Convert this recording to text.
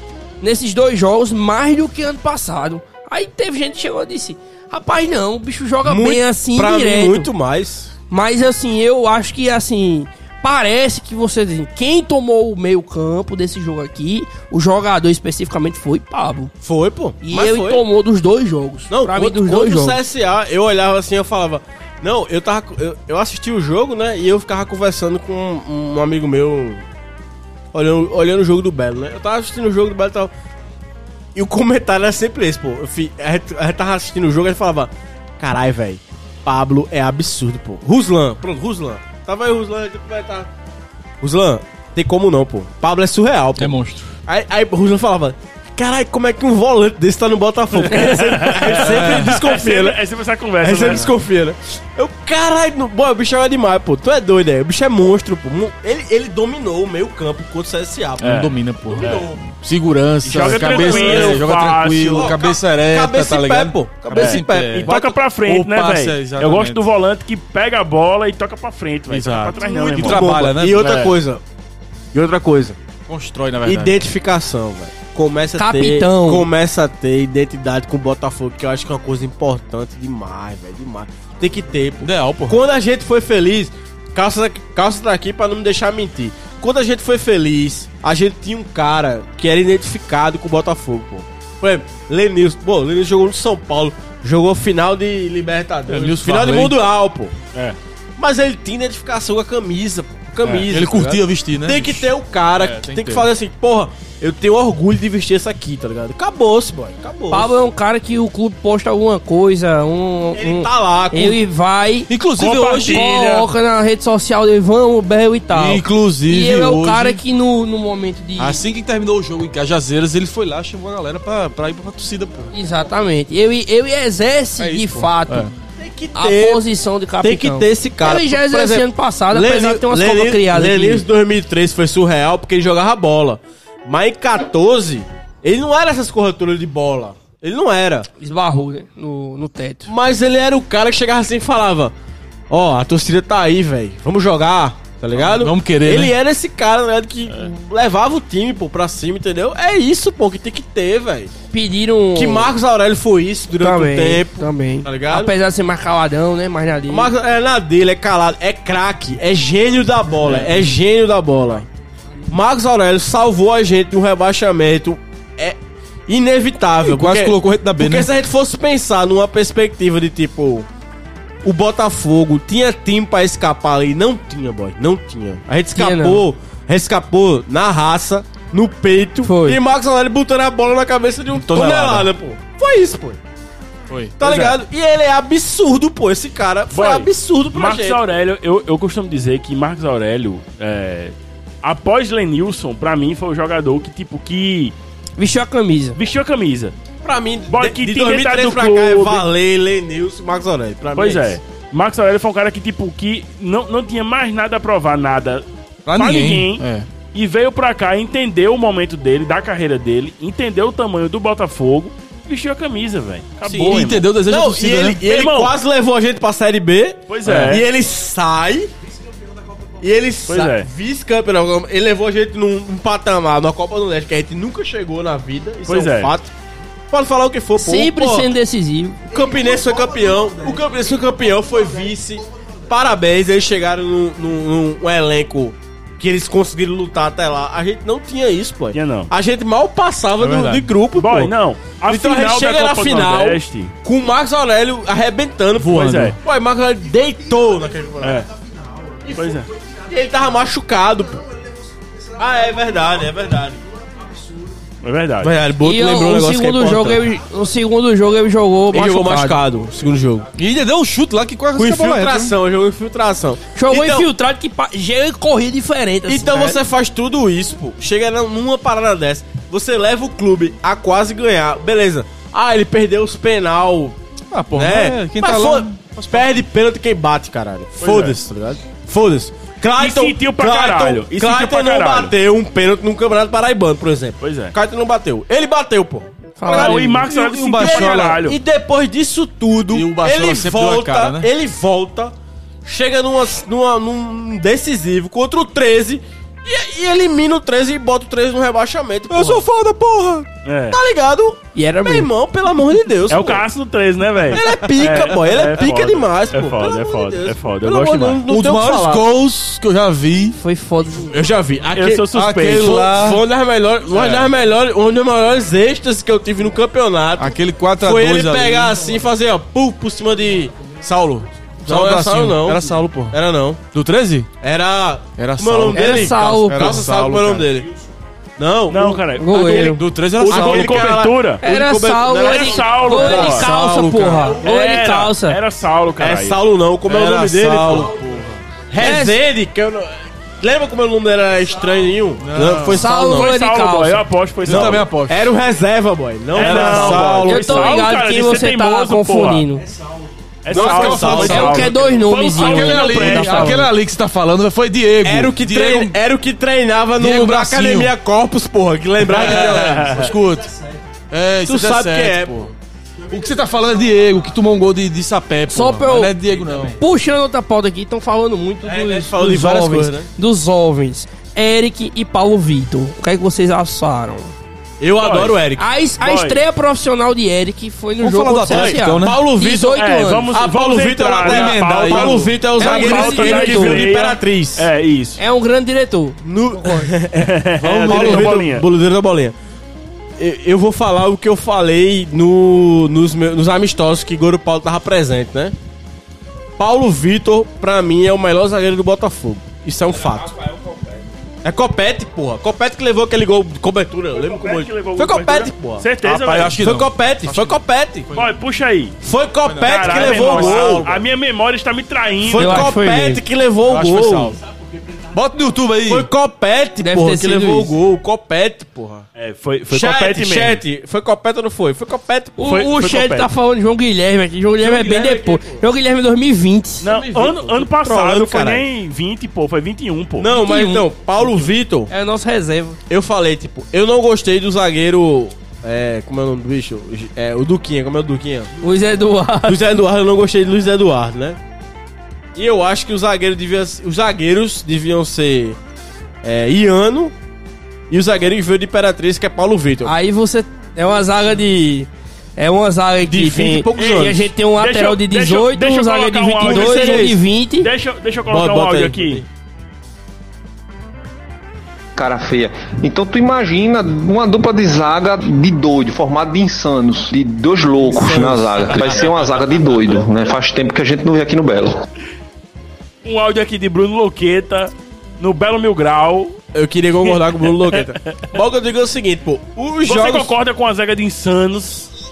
nesses dois jogos, mais do que ano passado. Aí teve gente que chegou e disse: Rapaz, não, o bicho joga bem assim, pra mim, direto. muito mais. Mas assim, eu acho que assim, Parece que você diz, quem tomou o meio campo desse jogo aqui, o jogador especificamente foi Pablo. Foi, pô. E ele tomou dos dois jogos. Não, pra mim, quando, dos dois quando o jogos. CSA, eu olhava assim, eu falava... Não, eu tava... co- Eu, eu assisti o jogo, né? E eu ficava conversando com um, um amigo meu... Olhando, olhando o jogo do Belo, né? Eu tava assistindo o jogo do Belo e tal... E o comentário era sempre esse, pô. Eu fi- a, gente, a gente tava assistindo o jogo e ele falava... Caralho, velho. Pablo é absurdo, pô. Ruslan. Pronto, Ruslan. Tava aí o Ruslan, a gente vai tá... Ruslan, tem como não, pô. Pablo é surreal, pô. É monstro. Aí, aí o Ruslan falava, caralho, como é que um volante desse tá no Botafogo? Aí sempre, aí sempre É desconfia, sempre, né? é sempre essa Aí conversa, sempre né? desconfia, né? Eu, caralho, não- bom, o bicho é demais, pô. Tu é doido, é. O bicho é monstro, pô. Mu- Ele, ele dominou o meio campo contra o CSA, pô. É. Não domina, porra. Dominou. Segurança, Joga cabeça, tranquilo, é, joga fácil. tranquilo, Ó, cabeça ca- ereta, cabeça tá em pé, ligado? pô. Cabeça em pé. E toca pra frente, Ou né, passa, velho? Eu exatamente. gosto do volante que pega a bola e toca pra frente, velho. Toca pra Exato. trás não, Muito meu E irmão. bom, trabalha, pô. né? E outra É. coisa. E outra coisa. Constrói, É na verdade. Identificação, velho. Começa a Capitão. ter. Começa a ter identidade com o Botafogo, que eu acho que é uma coisa importante demais, velho. Demais. Tem que ter, pô. Ideal, porra. Quando a gente foi feliz, calça, calça tá aqui pra não me deixar mentir. Quando a gente foi feliz, a gente tinha um cara que era identificado com o Botafogo, pô. Por exemplo, Lenilson. Pô, Lenilson jogou no São Paulo, jogou final de Libertadores, Lenilson final de Farley. Mundial, pô. É. Mas ele tinha identificação com a camisa, pô. Camisa. É, Ele tá curtia ligado? vestir, né? Tem que ter um o cara, É, que tem tem, que que ter. fazer assim, porra, eu tenho orgulho de vestir essa aqui, tá ligado? Acabou-se, boy, acabou. Pablo é um cara que o clube posta alguma coisa, um. Ele um- tá lá, com... ele vai, Inclusive hoje. Compartilha. coloca na rede social dele, vamos, Bel e tal. Inclusive E ele é o hoje, cara que no, no momento de. Assim que terminou o jogo em Cajazeiras, ele foi lá, chamou a galera pra, pra ir pra torcida, pô. Exatamente. Ele, ele exerce É isso, de pô. fato É. tem que a ter, posição de capitão. tem que ter esse cara. Ele É, já Por exercia exemplo, ano passado, apesar de ter umas cobras criadas aqui. Lenilson 2003 foi surreal porque ele jogava bola. Mas em 14, ele não era essas corretoras de bola. Ele não era. Esbarrou, né? No, no teto. Mas ele era o cara que chegava assim e falava: Ó, a torcida tá aí, velho. Vamos jogar. Tá ligado? Vamos querer, Ele né? era esse cara, né? Que levava o time, pô, pra cima, entendeu? É isso, pô, que tem que ter, velho. Pediram. Que Marcos Aurélio foi isso durante também, o tempo. Também. tá ligado? Apesar de ser mais caladão, né? Mais nadinho. O Marcos é na dele, é calado, é craque, é gênio da bola, é gênio da bola. Marcos Aurélio salvou a gente de um rebaixamento é inevitável. Quase porque- colocou a gente na B, Porque né? se a gente fosse pensar numa perspectiva de tipo. O Botafogo tinha time pra escapar ali. Não tinha, boy. Não tinha. A gente Tinha, escapou. A gente escapou na raça, no peito. Foi. E Marcos Aurélio botando a bola na cabeça de um Tonelada. tonelada, pô. Foi isso, pô. Foi. Tá ligado? E ele é absurdo, pô. Esse cara foi Boy, absurdo pra Marcos gente. Aurélio, eu, eu costumo dizer que Marcos Aurélio, é, após Lenilson, pra mim foi o jogador que, tipo, que Vestiu a camisa. vestiu a camisa. Pra mim, Boy, de, que de tem 2003 metade do pra cá é clube. Valer, Lenilson, Marcos Aurélio. Pra mim Pois é é. isso. Marcos Aurélio foi um cara que, tipo, que não, não tinha mais nada a provar, nada. Pra, Pra ninguém. ninguém. É. E veio pra cá, entendeu o momento dele, da carreira dele, entendeu o tamanho do Botafogo, vestiu a camisa, velho. Acabou, E irmão. entendeu o desejo da Não, e torcida, ele, né? e ele Irmão. quase levou a gente pra Série B. Pois é. E ele sai. E ele Pois sai. é. Vice-campeão. da Copa. Ele levou a gente num, num patamar, na Copa do Leste, que a gente nunca chegou na vida. Isso Pois é um é. fato. Pode falar o que for, pô. Sempre pô, sendo decisivo. O Campinense foi campeão. O Campinense foi campeão, foi vice. Parabéns, eles chegaram num, num- num elenco que eles conseguiram lutar até lá. A gente não tinha isso, pô. Tinha não. A gente mal passava É do- verdade. de grupo, Boy, pô. não. A Então a final gente chega da na Copa do final. Nordeste. Com o Marcos Aurélio arrebentando, pô. Pois é. Pô, o Marcos Aurélio deitou naquele campeonato. É. Pois é. E ele tava machucado, pô. Ah, é verdade, é verdade. É verdade. Verdade, Boto e lembrou um o, negócio segundo que é jogo importante. ele, o segundo jogo ele jogou Ele jogou machucado, o segundo jogo. E ainda deu um chute lá que quase Com acabou é, a letra, né? infiltração, jogou infiltração. Jogou Então- infiltrado que pa- já corria diferente. assim, Então né? você faz tudo isso, pô. Chega numa parada dessa. Você leva o clube a quase ganhar. Beleza. Ah, ele perdeu os penal. Ah, porra. né? É, quem Mas tá lá... foda- Perde pênalti quem bate, caralho. Foda-se, tá ligado? Foda-se. Clayton, é, E sentiu pra caralho. E sentiu Clayton pra não caralho. bateu um pênalti no Campeonato Paraibano, por exemplo. Pois é. Clayton não bateu. Ele bateu, pô. Falaram Não, e aí. Marcos Aurélio e o sentiu pra Bachola? caralho. um E depois disso tudo, E o Bachola ele sempre deu a volta, cara, né? ele volta, chega numa, numa- num decisivo contra o 13 e, e elimina o 13 e bota o 13 no rebaixamento. porra. Eu sou foda, porra! É. Tá ligado? E era Meu mesmo. irmão, pelo amor de Deus. É o pô. Cássio do 13, né, velho? Ele é pica, pô. Ele é, pica foda. demais, pô. É foda, Pelo é amor de foda, Deus. é foda. Eu Pelo gosto amor de Deus, demais. não um dos tem o que maiores falar. goals que eu já vi. Foi foda. Eu já vi. Aquele, sou suspeito. aquele lá- Foi uma das melhores, uma É. das melhores, um dos maiores extras que eu tive no campeonato. Aquele 4x2 foi ele pegar ali. assim e fazer, ó, puf, por cima de. Saulo. Não, era Saulo, não. Era Saulo, É. porra. Era não. Do 13? Era. Era Como é o Saulo. nome dele? Era Saulo, Cássio? pô. Nossa, Saulo, um como é o nome dele? Não. Não, cara. Goleiro. Do 13 O era Saulo. Aquele Aquele cara lá- cobertura. Era Ele come- Saulo. Não, era ele- Saulo, Ou ele porra. calça, Saulo, porra. Ou ele Era- calça. Era Saulo, É cara. Saulo não. Como é o Era nome dele? Saulo, pô? Rezende, que eu não... Lembra como é o nome dele era estranho nenhum? Não, Saulo, foi Saulo, não. ou Foi ele Saulo, boy. Eu calça. aposto, foi É Eu Saulo. também aposto. Era o reserva, boy. Não É, era não, Saulo. boy. Eu tô Saulo, ligado cara, quem de ser você tá teimoso, confundindo. É Nossa, Saulo, que eu falo, Saulo, é o Saulo. que é dois Foi o nomezinho. Saulo Aquele do ali, né? prédio. Saulo. aquele ali que você tá falando foi Diego. Era o que, Diego. trein- era o que treinava no, Diego na Bracinho. academia Corpus, porra. Que lembrava que era. É, Escuta. É, Tu isso é sabe quem é, 17, pô. O que você tá falando é Diego, que tomou um gol de, de sapé, pô. Só pra eu- Não é Diego, não. Puxando outra pauta aqui, estão falando muito É, dos, a gente falou dos de várias jovens. coisas, né? Dos jovens. Eric e Paulo Vitor. O que é que vocês acharam? Eu adoro o Eric. A, es- a Boy. estreia profissional de Eric foi no Vamos jogo falar do contra o Atlético, CSA. então, né? Paulo Vitor. 18 É, anos. vamos, Ah, Paulo vamos é Vitor entrar, né? era emendar. Paulo- Paulo Vitor é um o É, zagueiro Paulo esquerdo que direito. veio de Imperatriz. É, isso. É um grande diretor. No... É, Paulo direito, Vitor, bolinha. Bolideiro da bolinha. Eu, eu vou falar o que eu falei no- nos, meus- nos amistosos que Goro Paulo tava presente, né? Paulo Vitor, pra mim, é o melhor zagueiro do Botafogo. Isso é um fato. É Copete, porra. Copete que levou aquele gol de cobertura. Eu lembro como Copete que hoje. levou o gol Foi de Copete, cobertura? porra. Certeza, Rapaz, velho. acho que Foi não. Copete, foi Copete. Boy, puxa aí. Foi Copete que Caralho, levou o meu irmão, gol. A minha memória está me traindo. Foi Eu acho que foi Copete ele. que levou o acho que foi gol. Saulo. Bota no YouTube aí. Foi Copete, Deve porra, ter que sido levou o isso. gol. Copete, porra. É, foi, foi Chat, Copete mesmo. chat. Foi Copete ou não foi? Foi Copete. O, Foi- o foi Chad Copete. tá falando de João Guilherme aqui. João Guilherme é bem Guilherme depois. João Guilherme 2020. Não, ano, ano passado Trolando, não foi caralho. nem 20, pô, foi 21, pô. Não, mas 21. então, Paulo Vitor, É o nosso reserva. eu falei, tipo, eu não gostei do zagueiro. É, como é o nome do bicho? É, o Duquinha, como é o Duquinha? Luiz Eduardo. Luiz Eduardo, eu não gostei de Luiz Eduardo, né? E eu acho que o zagueiro devia, os zagueiros deviam ser é, Iano e o zagueiro que veio de Imperatriz, que é Paulo Vitor. Aí você. É uma zaga de. É uma zaga que De 20 e poucos tem, anos. a gente tem um lateral eu- de deixa eu- 18, deixa eu um zaga de colocar um áudio. 22, Seria um de isso. 20. Deixa, eu- deixa eu colocar Bota- um bota áudio aí, aqui. cara feia. Então tu imagina uma dupla de zaga de doido, formada de insanos, de dois loucos na zaga. Vai ser uma zaga de doido, né? Faz tempo que a gente não vê aqui no Belo. Um áudio aqui de Bruno Loqueta, no Belo Mil Grau. Eu queria concordar com o Bruno Loqueta. Logo eu digo é o seguinte, pô, os Você jogos... concorda com a zaga de insanos?